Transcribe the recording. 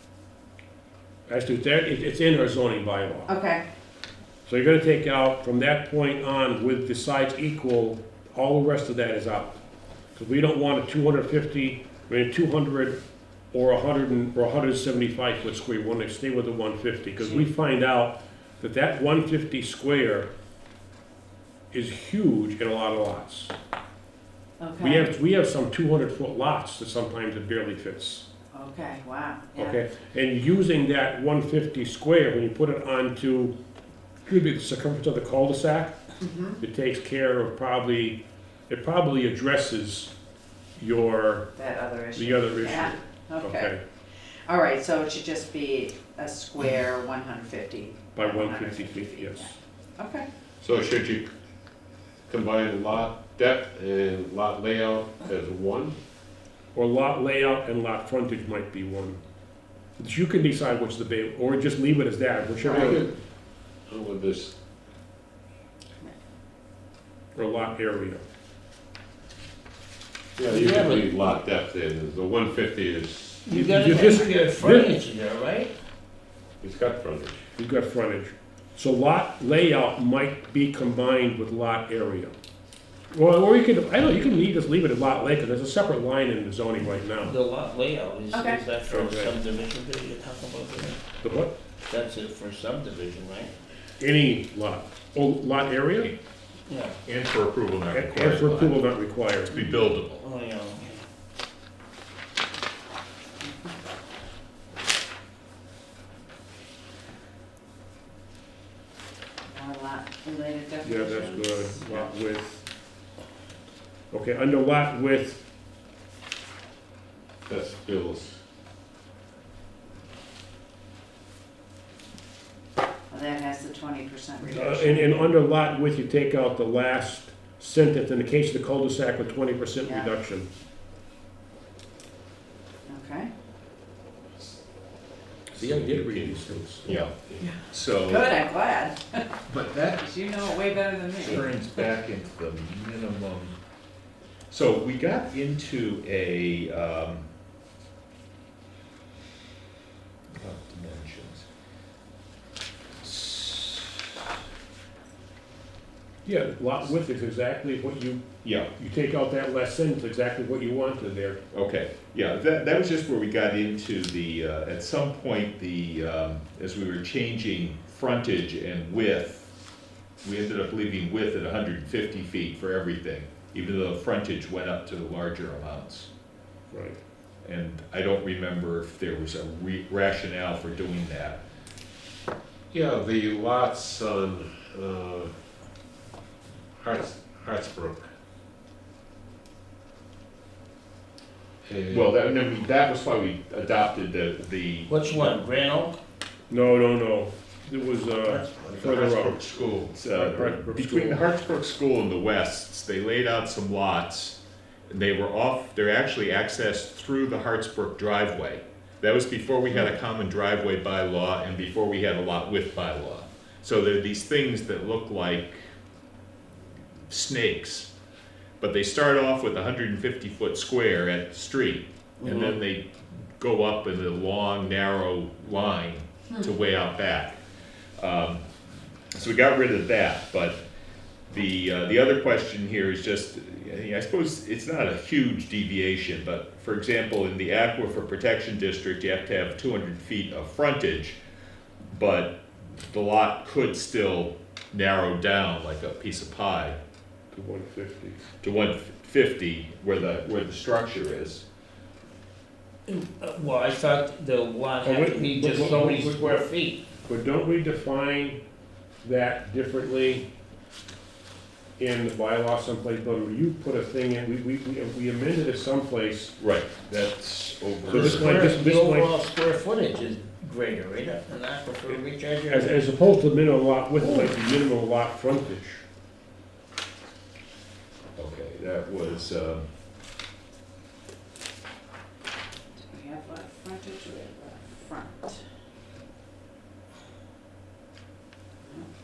Actually, there, it, it's in our zoning bylaw. Okay, So you're gonna take out, from that point on, with the sides equal, all the rest of that is out. Cause we don't want a two hundred and fifty, I mean, a two hundred or a hundred and, or a hundred and seventy-five foot square, we wanna stay with the one fifty, cause we find out that that one fifty square is huge in a lot of lots. We okay, have, we have some two hundred foot lots that sometimes it barely fits, okay, wow, yeah, okay? And using that one fifty square, when you put it onto, could be the circumference of the cul-de-sac, Mm-hmm. it takes care of probably, it probably addresses your, that other issue. the other Yeah, issue, Okay, okay? all right, so it should just be a square one hundred fifty. By one fifty feet, yes. Okay, So should you combine lot depth and lot layout as one? Or lot layout and lot frontage might be one. But You can decide which the, ba- or just leave it as that, whichever, Or With this, or lot area. yeah, You you have could a- leave lot depth in, the one fifty is, You gotta You just- consider furniture there, right? it's got frontage. You've got frontage. So lot layout might be combined with lot area. Or, or you could, I don't know, you can leave, just leave it at lot lake, 'cause there's a separate line in the zoning right now. The lot layout, is, is Okay. that for Okay. subdivision that you're talking about there? The what? That's it for subdivision, right? Any lot, oh, lot area, Yeah. And for approval not and and for required, approval not required. be buildable. Oh, yeah. more lot related Yeah, definitions. that's good, lot width. Okay, under lot width, That's still, Well, that has the twenty percent uh, reduction. and, and under lot width, you take out the last sentence, in the case of the cul-de-sac with twenty percent Yeah. reduction. Okay, See, I did read these things. yeah. good, So, I'm glad, but that 'cause you know it way better than me. turns back into the minimum. So we got into a, um, about dimensions. Yeah, lot width is exactly what you Yeah, You take out that last sentence, exactly what you wanted there. Okay, yeah, that, that was just where we got into the, uh, at some point, the, um, as we were changing frontage and width, we ended up leaving width at hundred and fifty feet for everything, even though frontage went up to the larger amounts. Right. And I don't remember if there was a re- rationale for doing that. Yeah, the lots on, uh, Harts, Hartsbrook. And- Well, that, no, we- that was why we adopted the, the, Which one, Uh, Grand Oak? No, no, no. It was, uh, That's The further up. Hartsbrook School. uh, Hartsbrook between the School. Hartsbrook School and the Wests, they laid out some lots. And they were off, they're actually accessed through the Hartsbrook driveway. That was before we had a common driveway bylaw and before we had a lot width bylaw. So there are these things that look like snakes. But they start off with a hundred and fifty foot square at the street. And then they go up in a long, narrow line to way out back. Um, so we got rid of that, but the, uh, the other question here is just, I I suppose it's not a huge deviation, but for example, in the aquifer protection district, you have to have two hundred feet of frontage, but the lot could still narrow down like a piece of pie to one fifty. to one fifty where the, where the structure is. Uh, Well, I thought the lot Oh, had wait, to be wait, just wait, so wait, many wait, square wait. feet. But don't we define that differently in the bylaw someplace, but you put a thing in, we, we, we- we amended it someplace. Right, that's over. So The this might- square- this- the this might- overall square footage is greater, right? And that's what we're recharging. As, as opposed to minimum lot width, like the minimum lot frontage. Okay, that was, um, We have lot frontage, we have lot front.